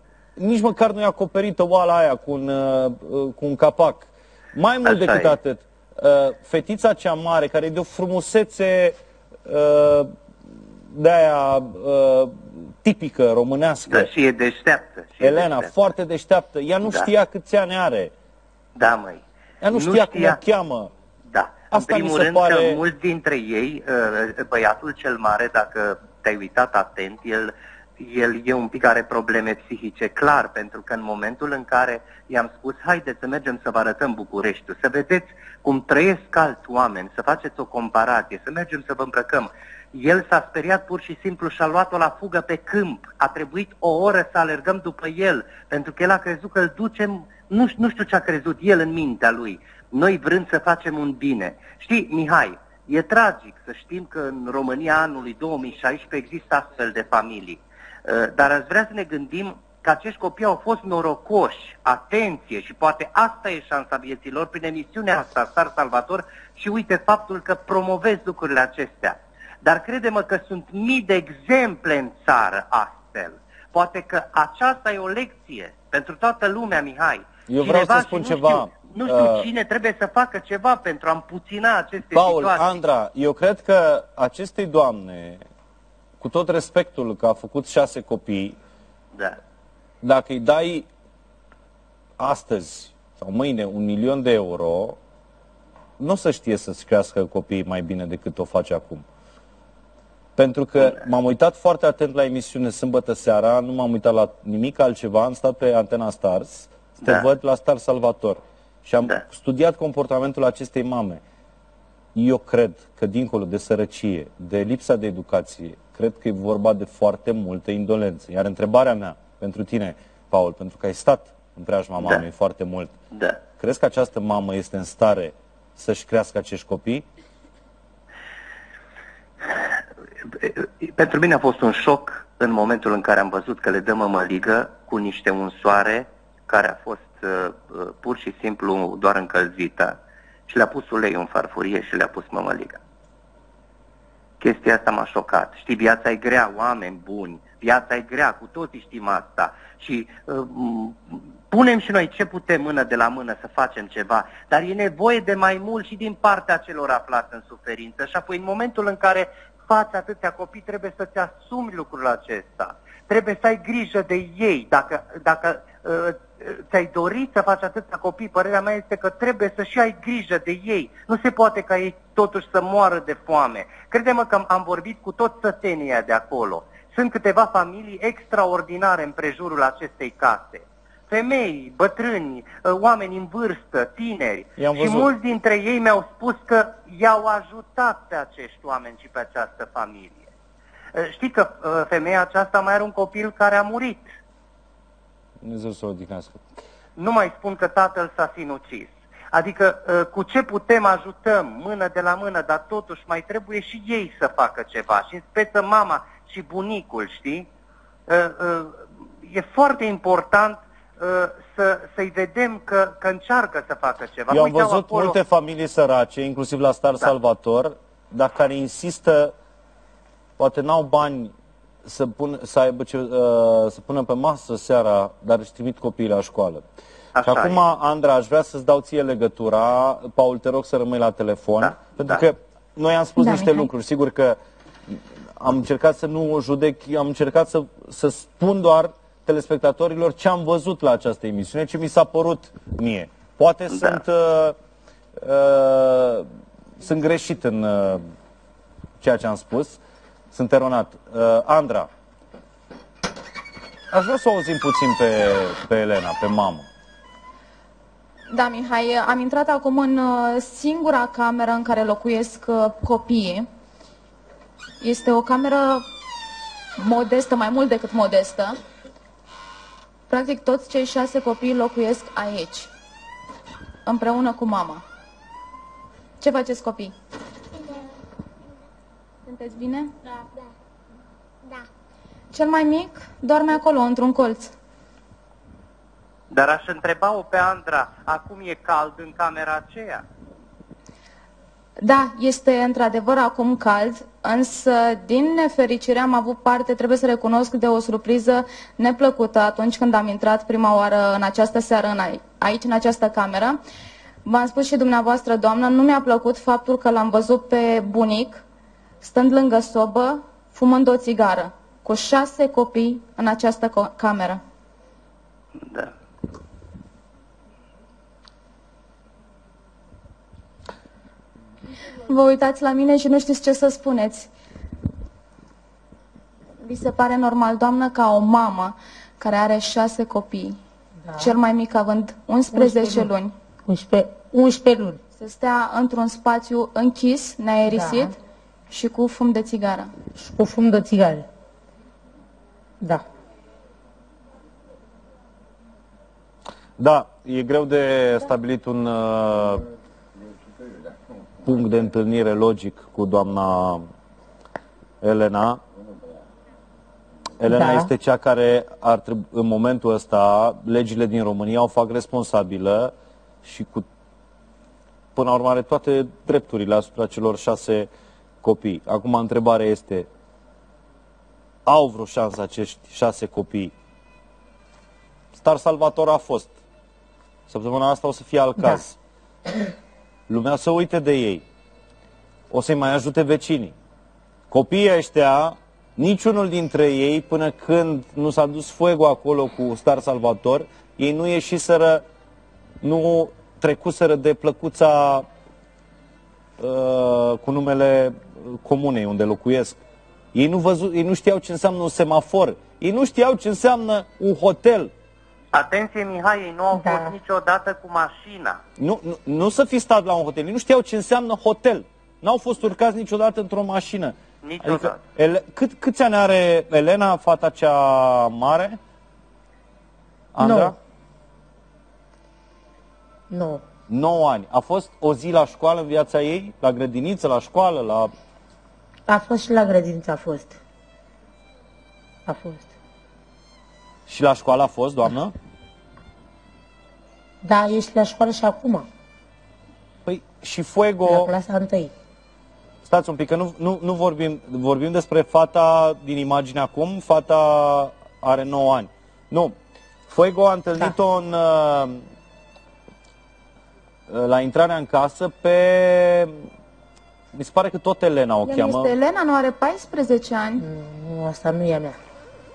Nici măcar nu e acoperită oala aia cu un, uh, uh, cu un capac. Mai mult Așa decât e. atât, uh, fetița cea mare, care e de o frumusețe uh, de aia uh, tipică românească, Da, și e deșteaptă. Și e Elena, deșteaptă. foarte deșteaptă, ea nu Da. știa câți ani are, Da, măi. ea nu știa cum o cheamă. Da. Asta în mi primul se rând pare- că mulți dintre ei, uh, băiatul cel mare, dacă te-ai uitat atent, el, el e un pic are probleme psihice, clar, pentru că în momentul în care i-am spus, haideți să mergem să vă arătăm Bucureștiul, să vedeți cum trăiesc alți oameni, să faceți o comparație, să mergem să vă îmbrăcăm. El s-a speriat pur și simplu și a luat-o la fugă pe câmp. A trebuit o oră să alergăm după el, pentru că el a crezut că îl ducem, nu, ș- nu știu ce a crezut el în mintea lui. Noi vrând să facem un bine. Știi, Mihai, e tragic să știm că în România anului 2016 există astfel de familii. Uh, Dar aș vrea să ne gândim că acești copii au fost norocoși, atenție și poate asta e șansa vieții lor prin emisiunea asta, Star Salvator, și uite faptul că promovezi lucrurile acestea. Dar crede-mă că sunt mii de exemple în țară astfel. Poate că aceasta e o lecție pentru toată lumea, Mihai. Eu vreau Cineva să și spun nu ceva, Știu, nu știu uh, cine trebuie să facă ceva pentru a împuțina aceste Paul, situații. Andra, eu cred că acestei doamne, cu tot respectul că a făcut șase copii, Da. dacă îi dai astăzi sau mâine un milion de euro, nu o să știe să-ți crească copiii mai bine decât o face acum. Pentru că m-am uitat foarte atent la emisiune sâmbătă seara, nu m-am uitat la nimic altceva, am stat pe Antena Stars, să te Da. văd la Star Salvator și am Da. studiat comportamentul acestei mame. Eu cred că dincolo de sărăcie, de lipsa de educație, cred că e vorba de foarte multă indolență. Iar întrebarea mea pentru tine, Paul, pentru că ai stat în preajma Da. mamei foarte mult, Da. crezi că această mamă este în stare să-și crească acești copii? Pentru mine a fost un șoc în momentul în care am văzut că le dă mămăligă cu niște unsoare care a fost uh, uh, pur și simplu doar încălzită și le-a pus ulei în farfurie și le-a pus mămăligă. Chestia asta m-a șocat. Știi, viața e grea, oameni buni, viața e grea, cu toții știm asta. Și uh, m- punem și noi ce putem mână de la mână să facem ceva, dar e nevoie de mai mult și din partea celor aflați în suferință. Și apoi în momentul în care faci atâția copii, trebuie să-ți asumi lucrul acesta. Trebuie să ai grijă de ei. Dacă, dacă uh, ți-ai dorit să faci atâția copii, părerea mea este că trebuie să și ai grijă de ei. Nu se poate ca ei totuși să moară de foame. Crede-mă că am- am vorbit cu toți sătenii ăia de acolo. Sunt câteva familii extraordinare în prejurul acestei case. Femei, bătrâni, uh, oameni în vârstă, tineri. I-am Și văzut. mulți dintre ei mi-au spus că i-au ajutat pe acești oameni și pe această familie. Uh, Știi că uh, femeia aceasta mai are un copil care a murit. Dumnezeu să o odihnească. Nu mai spun că tatăl s-a sinucis. Adică uh, cu ce putem ajutăm mână de la mână, dar totuși mai trebuie și ei să facă ceva. Și în speță mama și bunicul, știi? Uh, uh, E foarte important uh, să, să-i vedem că, că încearcă să facă ceva. Eu am Uite, au văzut acolo- multe familii sărace, inclusiv la Star Da. Salvator, dar care insistă, poate n-au bani să, pun, să, aibă ce, uh, să pună pe masă seara, dar își trimit copiii la școală. Așa și acum, e. Andra, aș vrea să-ți dau ție legătura. Paul, te rog să rămâi la telefon, Da, pentru da. că noi am spus Da, niște Mihai. lucruri. Sigur că am încercat să nu o judec, am încercat să, să spun doar telespectatorilor ce am văzut la această emisiune, ce mi s-a părut mie. Poate Da. sunt, uh, uh, sunt greșit în uh, ceea ce am spus, sunt eronat. Uh, Andra, aș vrea să o auzim puțin pe, pe Elena, pe mamă. Da, Mihai, am intrat acum în uh, singura cameră în care locuiesc uh, copiii. Este o cameră modestă, mai mult decât modestă. Practic toți cei șase copii locuiesc aici, împreună cu mama. Ce faceți copii? Sunteți bine? Da. Da. Da. Cel mai mic doarme acolo, într-un colț. Dar aș întreba-o pe Andra, acum e cald în camera aceea? Da, este într-adevăr acum cald, însă din nefericire am avut parte, trebuie să recunosc, de o surpriză neplăcută atunci când am intrat prima oară în această seară în ai- aici, în această cameră. V-am spus și dumneavoastră, doamnă, nu mi-a plăcut faptul că l-am văzut pe bunic, stând lângă sobă, fumând o țigară, cu șase copii în această co- cameră. Da. Vă uitați la mine și nu știți ce să spuneți. Vi se pare normal, doamnă, ca o mamă care are șase copii, da. cel mai mic având 11, 11 luni, 11, 11 luni. să stea într-un spațiu închis, neaerisit Da. și cu fum de țigară. Și cu fum de țigare. Da. Da, e greu de stabilit un uh, punct de întâlnire logic cu doamna Elena. Elena Da. este cea care ar trebui, în momentul ăsta, legile din România o fac responsabilă și cu până la urmă are toate drepturile asupra celor șase copii. Acum întrebarea este, au vreo șansă acești șase copii? Star Salvator a fost. Săptămâna asta o să fie al caz. Lumea să uite de ei. O să-i mai ajute vecinii. Copiii ăștia, niciunul dintre ei, până când nu s-a dus fuego acolo cu Star Salvator, ei nu ieșiseră, nu trecuseră de plăcuța uh, cu numele comunei unde locuiesc. Ei nu, văzu, ei nu știau ce înseamnă un semafor. Ei nu știau ce înseamnă un hotel. Atenție, Mihai, ei nu au Da. fost niciodată cu mașina. Nu, nu, nu să fi stat la un hotel. Ei nu știau ce înseamnă hotel. N-au fost urcați niciodată într-o mașină. Niciodată. ele, cât, câți ani are Elena, fata cea mare? Andra? Nu. 9 ani. A fost o zi la școală în viața ei? La grădiniță, la școală, la... A fost și la grădință, a fost. A fost. Și la școală a fost, doamnă? Da, ești la școală și acum, Păi și la Fuego... clasa întâi. Stați un pic, că nu, nu, nu vorbim, vorbim despre fata din imagine acum, fata are 9 ani. Nu, Fuego a întâlnit-o în, uh, la intrarea în casă pe, mi se pare că tot Elena o Ea cheamă. este Elena, nu are 14 ani. Nu, asta nu e a mea.